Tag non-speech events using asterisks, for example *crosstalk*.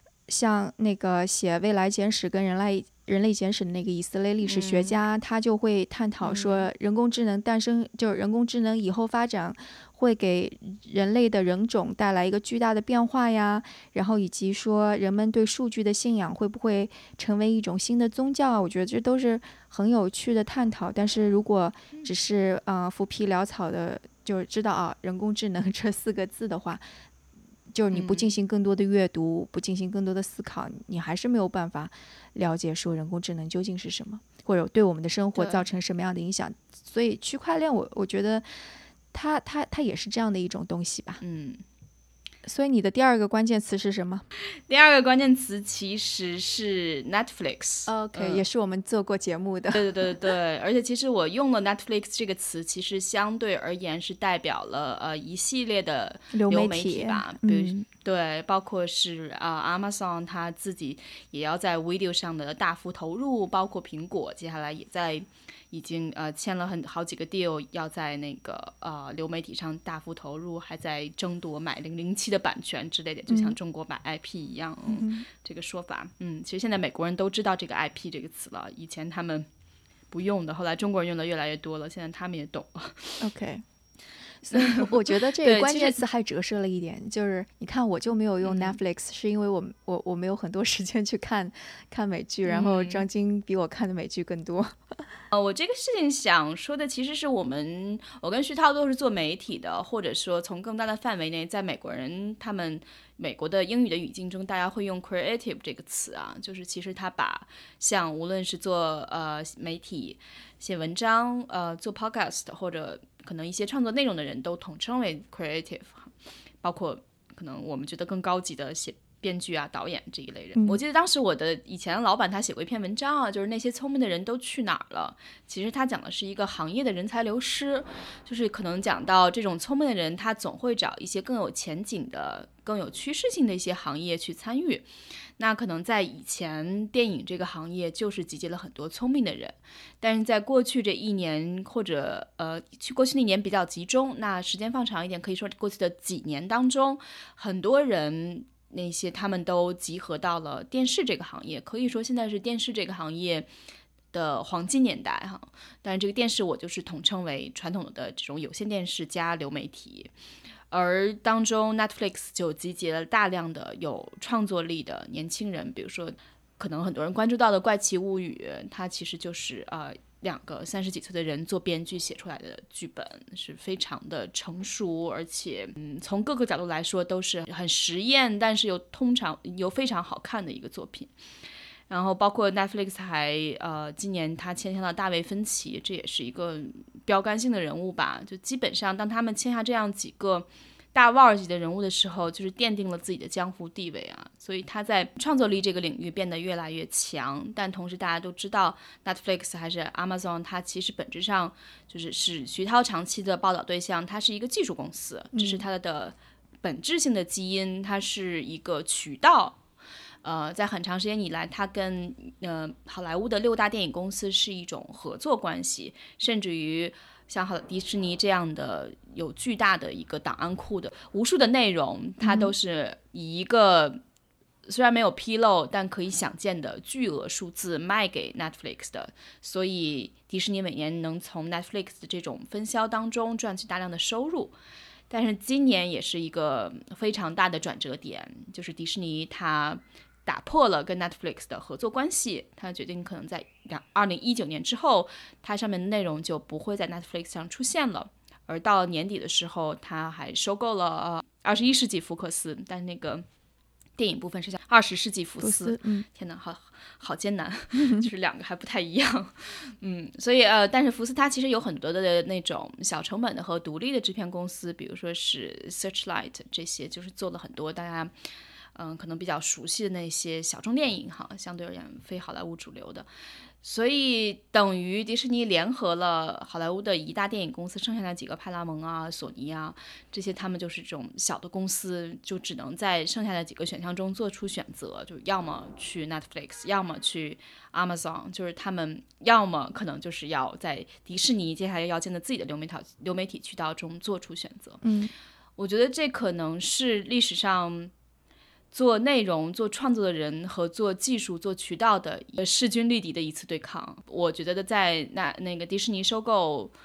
像那个写《未来简史》跟《人类人类简史》的那个以色列历史学家，他就会探讨说，人工智能诞生，就是人工智能以后发展。会给人类的人种带来一个巨大的变化呀，然后以及说人们对数据的信仰会不会成为一种新的宗教啊？我觉得这都是很有趣的探讨。但是如果只是呃浮皮潦草的就是知道啊人工智能 *laughs* 这四个字的话，就是你不进行更多的阅读，不进行更多的思考，你还是没有办法了解说人工智能究竟是什么，或者对我们的生活造成什么样的影响。所以区块链，我我觉得。它它它也是这样的一种东西吧，嗯，所以你的第二个关键词是什么？第二个关键词其实是 Netflix，OK，也是我们做过节目的，对 *laughs* 对对对对，而且其实我用了 Netflix 这个词，其实相对而言是代表了呃一系列的流媒体吧，比如对，包括是啊 Amazon 它自己也要在 video 上的大幅投入，包括苹果接下来也在。已经呃签了很好几个 deal，要在那个呃流媒体上大幅投入，还在争夺买零零七的版权之类的，就像中国买 IP 一样，嗯，这个说法，嗯，其实现在美国人都知道这个 IP 这个词了，以前他们不用的，后来中国人用的越来越多了，现在他们也懂了。OK。所以 *laughs* 我觉得这个关键词还折射了一点，就是你看我就没有用 Netflix，是因为我我我没有很多时间去看看美剧，然后张晶比我看的美剧更多。*laughs* 呃，我这个事情想说的其实是我们，我跟徐涛都是做媒体的，或者说从更大的范围内，在美国人他们美国的英语的语境中，大家会用 creative 这个词啊，就是其实他把像无论是做呃媒体写文章，呃做 podcast 或者。可能一些创作内容的人都统称为 creative，包括可能我们觉得更高级的写编剧啊、导演这一类人。我记得当时我的以前老板他写过一篇文章啊，就是那些聪明的人都去哪儿了。其实他讲的是一个行业的人才流失，就是可能讲到这种聪明的人，他总会找一些更有前景的、更有趋势性的一些行业去参与。那可能在以前，电影这个行业就是集结了很多聪明的人，但是在过去这一年或者呃，去过去那年比较集中，那时间放长一点，可以说过去的几年当中，很多人那些他们都集合到了电视这个行业，可以说现在是电视这个行业的黄金年代哈。但是这个电视我就是统称为传统的这种有线电视加流媒体。而当中，Netflix 就集结了大量的有创作力的年轻人，比如说，可能很多人关注到的《怪奇物语》，它其实就是呃两个三十几岁的人做编剧写出来的剧本，是非常的成熟，而且嗯从各个角度来说都是很实验，但是又通常又非常好看的一个作品。然后包括 Netflix 还呃今年他签下了大卫芬奇，这也是一个标杆性的人物吧。就基本上当他们签下这样几个大腕儿级的人物的时候，就是奠定了自己的江湖地位啊。所以他在创作力这个领域变得越来越强。但同时大家都知道，Netflix 还是 Amazon，它其实本质上就是是徐涛长期的报道对象。它是一个技术公司，这是它的本质性的基因，它是一个渠道。呃，在很长时间以来，它跟呃好莱坞的六大电影公司是一种合作关系，甚至于像好迪士尼这样的有巨大的一个档案库的无数的内容，它都是以一个虽然没有披露，但可以想见的巨额数字卖给 Netflix 的。所以迪士尼每年能从 Netflix 的这种分销当中赚取大量的收入。但是今年也是一个非常大的转折点，就是迪士尼它打破了跟 Netflix 的合作关系，他决定可能在两二零一九年之后，它上面的内容就不会在 Netflix 上出现了。而到年底的时候，他还收购了呃二十一世纪福克斯，但那个电影部分是叫二十世纪福斯。嗯，天哪，好好艰难，*laughs* 就是两个还不太一样。嗯，所以呃，但是福斯它其实有很多的那种小成本的和独立的制片公司，比如说是 Searchlight 这些，就是做了很多大家。嗯，可能比较熟悉的那些小众电影哈，相对而言非好莱坞主流的，所以等于迪士尼联合了好莱坞的一大电影公司，剩下的几个派拉蒙啊、索尼啊这些，他们就是这种小的公司，就只能在剩下的几个选项中做出选择，就要么去 Netflix，要么去 Amazon，就是他们要么可能就是要在迪士尼接下来要建的自己的流媒体流媒体渠道中做出选择。嗯，我觉得这可能是历史上。做内容、做创作的人和做技术、做渠道的势均力敌的一次对抗。我觉得在那那个迪士尼收购